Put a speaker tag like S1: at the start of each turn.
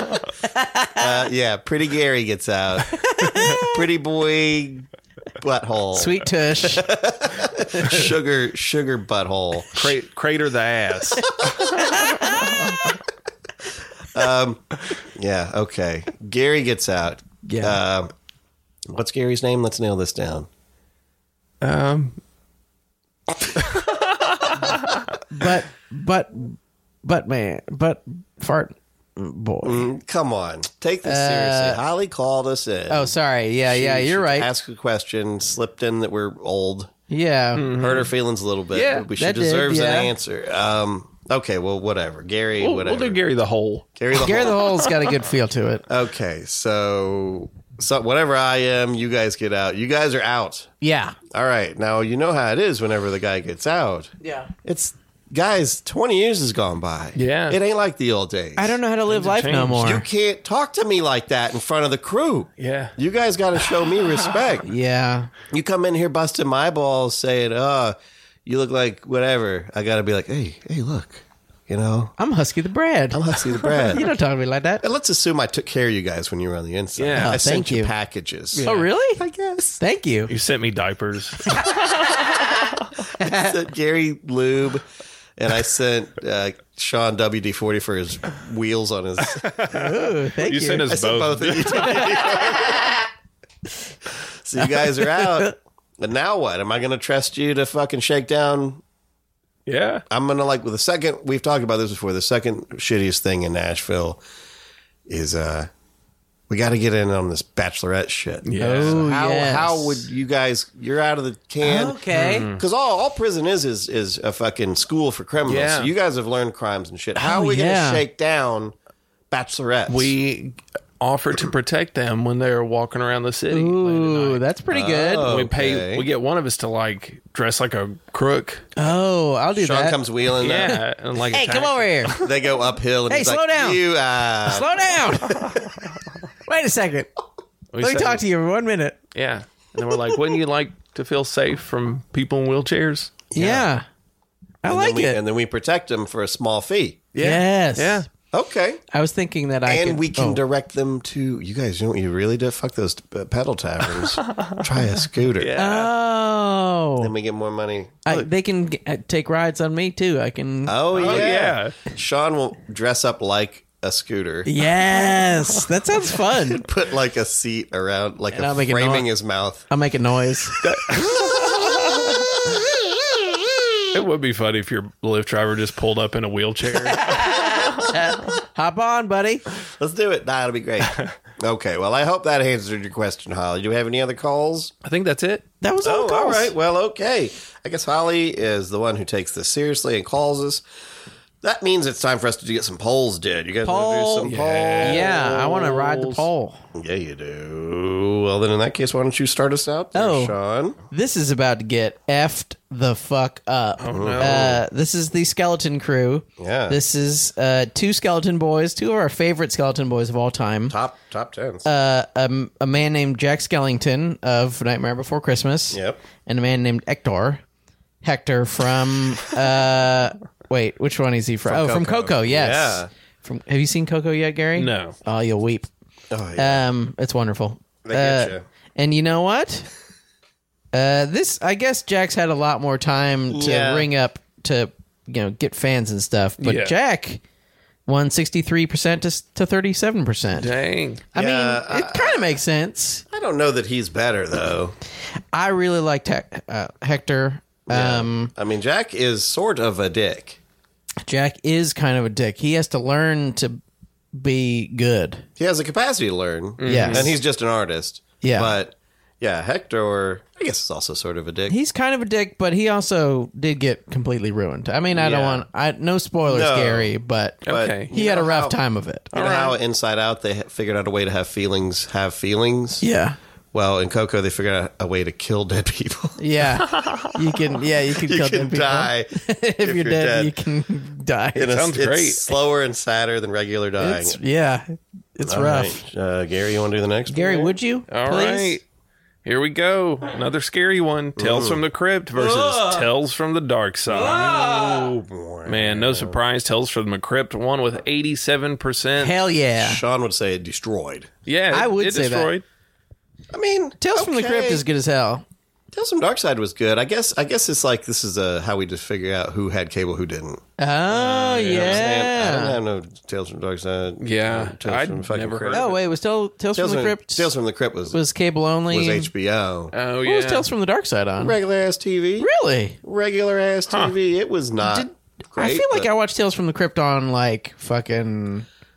S1: uh, yeah pretty Gary gets out pretty boy butthole
S2: Sweet tush.
S1: sugar sugar butthole
S3: Cra- crater the ass.
S1: yeah okay Gary gets out
S2: Yeah.
S1: um, what's Gary's name let's nail this down
S3: um,
S2: But but but man, but fart boy.
S1: Mm, come on take this seriously Holly called us in
S2: Uh, Oh, sorry. Yeah, yeah,
S1: She-
S2: you're
S1: she
S2: right.
S1: asked a question slipped in that we're old
S2: Yeah.
S1: hurt her feelings a little bit.
S2: Mm-hmm. Yeah,
S1: but she
S2: that did,
S1: deserves
S2: yeah.
S1: an answer. Um, okay, well, whatever, Gary,
S3: we'll,
S1: whatever,
S3: we'll do Gary the Hole.
S1: Gary the
S2: Gary
S1: Hole.
S2: the Hole's got a good feel to it.
S1: Okay, so so whatever I am, you guys get out. You guys are out.
S2: Yeah.
S1: All right, now you know how it is. Whenever the guy gets out,
S2: Yeah.
S1: it's guys. Twenty years has gone by.
S3: Yeah.
S1: it ain't like the old days.
S2: I don't know how to live life no
S3: changed.
S1: You
S2: more.
S1: can't talk to me like that in front of the crew.
S3: Yeah.
S1: You guys got to show me respect.
S2: Yeah.
S1: You come in here busting my balls, saying, "Oh, you look like whatever." I gotta be like, "Hey, hey, look, you know,
S2: I'm Husky the Bread.
S1: I'm Huxley the Brad."
S2: You don't talk to me like that.
S1: And let's assume I took care of you guys when you were on the inside.
S3: Yeah.
S1: I
S2: Oh,
S1: sent
S2: thank
S1: you
S2: you.
S1: packages.
S2: Oh, really?
S1: I guess
S2: Thank you.
S3: You sent me diapers.
S1: I sent Gary lube, and I sent uh, Sean WD forty for his wheels on his.
S2: Ooh, thank
S3: you
S2: you.
S3: sent
S1: I
S3: us
S1: sent
S3: both.
S1: both of you. so you guys are out. And now what? Am I going to trust you to fucking shake down
S3: Yeah.
S1: I'm gonna like with the second we've talked about this before. The second shittiest thing in Nashville is uh we got to get in on this bachelorette shit.
S3: Yeah.
S2: oh,
S1: How
S2: yes.
S1: how would you guys? You're out of the can.
S2: Okay.
S1: Because all, all prison is is is a fucking school for criminals.
S3: Yeah.
S1: So you guys have learned crimes and shit. How
S2: Oh,
S1: are we
S2: yeah.
S1: gonna shake down bachelorettes?
S3: We offered to protect them when they're walking around the city.
S2: Hmm. Ooh, that's pretty good.
S1: Oh.
S3: We pay.
S1: Okay.
S3: We get one of us to like dress like a crook.
S2: Oh, I'll do
S1: Sean
S2: that.
S1: comes wheeling. Yeah.
S3: Yeah, and like
S2: hey,
S3: attack-
S2: come over here.
S1: They go uphill. And
S2: Hey,
S1: he's
S2: slow
S1: like,
S2: down.
S1: You uh,
S2: Slow down. Wait a second.
S3: We
S2: Let me
S3: said-
S2: talk to you for one minute.
S3: Yeah, and then we're like, wouldn't you like to feel safe from people in wheelchairs?
S2: Yeah. I like
S1: and we,
S2: it.
S1: And then we protect them for a small fee.
S2: Yes.
S3: Yeah.
S1: Okay.
S2: I was thinking that I
S1: and
S2: could,
S1: we can
S2: oh.
S1: direct them to you guys. You know what you really do? Fuck those uh, pedal taverns. Try a scooter. Then
S2: Oh,
S1: we get more money.
S2: I, they can g- uh, take rides on me too. I can.
S1: Oh,
S3: Oh,
S1: yeah.
S3: yeah.
S1: Sean will dress up like a scooter.
S2: yes, that sounds fun.
S1: Put like a seat around, like
S2: And
S1: a
S2: I'll make a
S1: framing
S2: noise.
S1: his mouth.
S2: I'll make a noise.
S3: It would be funny if your lift driver just pulled up in a wheelchair.
S2: Hop on, buddy.
S1: Let's do it. Nah, it'll be great. okay. Well, I hope that answered your question, Holly. Do we have any other calls?
S3: I think that's it.
S2: That was all.
S1: Oh,
S2: the calls.
S1: all right. Well, okay. I guess Holly is the one who takes this seriously and calls us. That means it's time for us to get some polls, dude. You guys
S2: Poll.
S1: want to do some polls?
S2: Yeah, I want to ride the pole.
S1: Yeah, you do. Well, then in that case, why don't you start us out, there,
S2: Oh.
S1: Sean?
S2: This is about to get effed the fuck up.
S1: Oh,
S2: uh, this is the skeleton crew.
S1: Yeah.
S2: This is uh, two skeleton boys, two of our favorite skeleton boys of all time.
S1: Top top tens.
S2: Uh, um, a man named Jack Skellington of Nightmare Before Christmas.
S1: Yep.
S2: And a man named Hector. Hector from uh wait, which one is he from? oh, from
S1: Coco.
S2: Coco, yes.
S1: Yeah.
S2: From have you seen Coco yet, Gary?
S3: No.
S2: Oh, you'll weep.
S1: oh, yeah.
S2: Um it's wonderful.
S1: They get
S2: uh,
S1: ya.
S2: And you know what? Uh this I guess Jack's had a lot more time to
S1: Yeah.
S2: ring up to you know, get fans and stuff, but
S3: Yeah.
S2: Jack won 63% to s- to 37%.
S3: Dang.
S2: I
S1: Yeah,
S2: mean, it kind of makes sense.
S1: I don't know that he's better though.
S2: I really liked Hec- uh, Hector. Um,
S1: I mean, Jack is sort of a dick.
S2: Jack is kind of a dick. He has to learn to be good.
S1: He has a capacity to learn.
S2: Mm-hmm. Yes.
S1: and he's just an artist.
S2: Yeah.
S1: but yeah, Hector, I guess is also sort of a dick.
S2: He's kind of a dick, but he also did get completely ruined. I mean, I don't
S1: Yeah.
S2: want I no spoilers,
S1: No.
S2: Gary, but
S1: But
S3: Okay.
S2: he
S1: you
S2: had a
S1: know
S2: rough
S1: how-
S2: time of it.
S1: You know how Inside Out they ha- figured out a way to have feelings have feelings.
S2: Yeah,
S1: Well, in Coco they figured out a way to kill dead people.
S2: yeah. you can, yeah, you can
S1: you
S2: kill
S1: can
S2: dead people.
S1: die
S2: if, you're, dead, You can die.
S1: And it's-
S3: Sounds
S1: it's
S3: great.
S1: slower and sadder than regular dying.
S2: It's- yeah, it's
S1: All
S2: rough.
S1: right. Uh, Gary, you want to do the next
S2: Gary,
S1: one?
S2: would you?
S3: All right.
S2: please?
S3: Here we go. Another scary one. Tales from the Crypt versus Tales from the Dark Side. Oh, Man, no surprise. Tales from the Crypt won with 87%.
S2: Hell yeah.
S1: Sean would say destroyed.
S3: yeah,
S2: I
S3: it-
S2: would
S3: it
S2: say that.
S3: destroyed.
S1: I mean,
S2: Tales from the
S1: okay.
S2: Crypt is good as hell.
S1: Tales from Dark Side was good. I guess. I guess it's like this is uh how we just figure out who had cable, who didn't.
S2: Oh,
S1: Uh, I
S2: yeah.
S1: don't have no Tales from the Dark Side.
S3: Yeah,
S1: Uh, Tales
S3: I'd
S1: from the fucking
S3: never
S1: Crypt.
S3: heard of
S2: Oh, wait. Was Tale, Tales,
S1: Tales
S2: from the
S1: from
S2: Crypt?
S1: Tales from the Crypt was was,
S2: was cable only.
S1: HBO.
S3: Oh,
S2: What
S3: yeah.
S2: was Tales from the Dark Side on?
S1: regular ass TV.
S2: Really?
S1: Regular ass TV. It was not. great,
S2: I feel like
S1: but
S2: I watched Tales from the Crypt on like fucking.